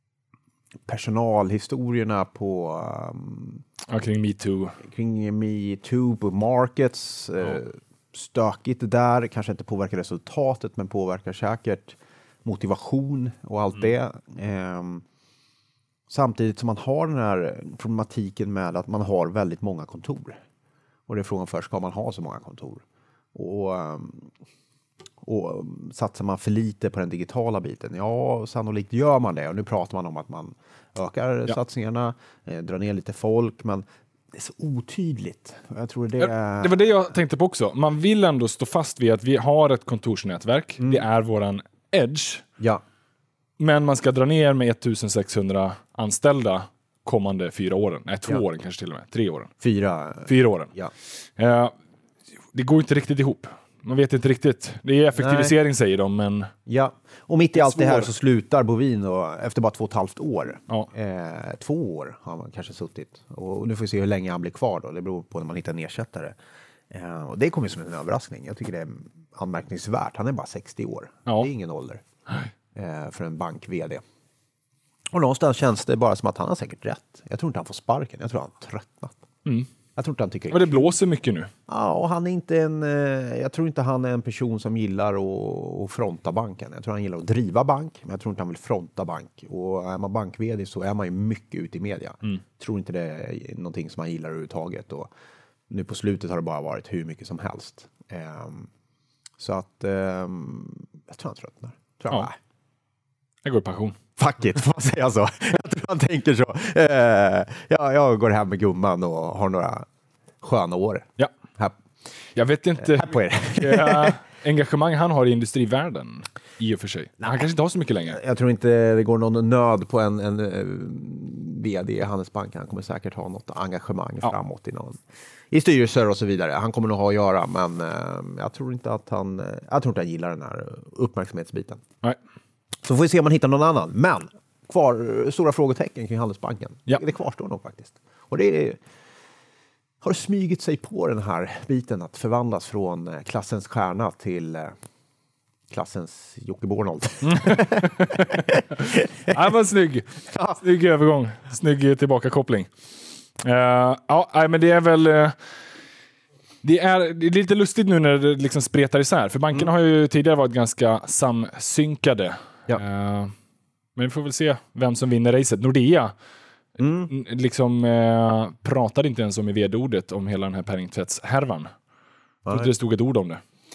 personalhistorierna på um, Ja, kring metoo. kring metoo på markets. Eh, stökigt där, kanske inte påverkar resultatet men påverkar säkert motivation och allt det. Ehm, samtidigt som man har den här problematiken med att man har väldigt många kontor. Och det är frågan först, ska man ha så många kontor? Och, ehm, och um, satsar man för lite på den digitala biten? Ja, sannolikt gör man det. Och nu pratar man om att man ökar Ja. satsningarna, eh, drar ner lite folk, men det är så otydligt. Jag tror det är... Det var det jag tänkte på också. Man vill ändå stå fast vid att vi har ett kontorsnätverk. Det är våran edge. Ja, Men man ska dra ner med 1600 anställda kommande fyra åren. Nej, två Ja. åren kanske till och med. Tre åren. fyra. Fyra åren. Ja. Eh, det går inte riktigt ihop. Man vet inte riktigt. Det är effektivisering säger de, men Ja, och mitt i allt det här så slutar Bovin och, efter bara två och ett halvt år. Ja. Eh, två år har man kanske suttit. Och nu får vi se hur länge han blir kvar då. Det beror på när man hittar en ersättare. Eh, och det kommer som en överraskning. Jag tycker det är anmärkningsvärt. Han är bara 60 år. Ja. Det är ingen ålder eh, för en bank-vd. Och någonstans känns det bara som att han har säkert rätt. Jag tror inte han får sparken. Jag tror han har tröttnat. Jag tror inte han tycker men det blåser mycket nu. Ja, och han är inte en, eh, jag tror inte han är en person som gillar att, fronta banken. Jag tror han gillar att driva bank, men jag tror inte han vill fronta bank. Och är man bank så är man ju mycket ute i media. Tror inte det är någonting som han gillar överhuvudtaget. Och nu på slutet har det bara varit hur mycket som helst. Ehm, så att ehm, jag tror han tröttnar. Tror han, Ja. Ja. Jag går i pension. Fuck it, får man säga så? Jag tror han tänker så. Eh, ja, jag går hem med gumman och har några sköna år. Ja. Här, Jag vet inte här på er. eh, engagemang han har i industrivärlden. I och för sig. Han kanske inte har så mycket längre. Jag tror inte det går någon nöd på en, en eh, vd i Handelsbanken. Han kommer säkert ha något engagemang Ja. framåt i, någon, i styrelser och så vidare. Han kommer nog ha att göra, men eh, jag tror inte att han, eh, jag tror inte han gillar den här uppmärksamhetsbiten. Nej. Så får vi se om man hittar någon annan. Men kvar, stora frågetecken kring Handelsbanken. Ja. Det kvarstår nog faktiskt. Och det är, har smugit sig på den här biten att förvandlas från eh, klassens stjärna till eh, klassens Jocke Bornold. Ja, men snygg. Snygg övergång. Snygg tillbakakoppling. Uh, ja, nej, men det är väl... eh, det är, det är lite lustigt nu när det liksom spretar isär, för bankerna har ju tidigare varit ganska samsynkade. Ja. Eh, men vi får väl se vem som vinner racet. Nordea n- liksom eh, pratade inte ens om i vd-ordet om hela den här penningtvättshärvan. Jag tror inte det stod ett ord om det.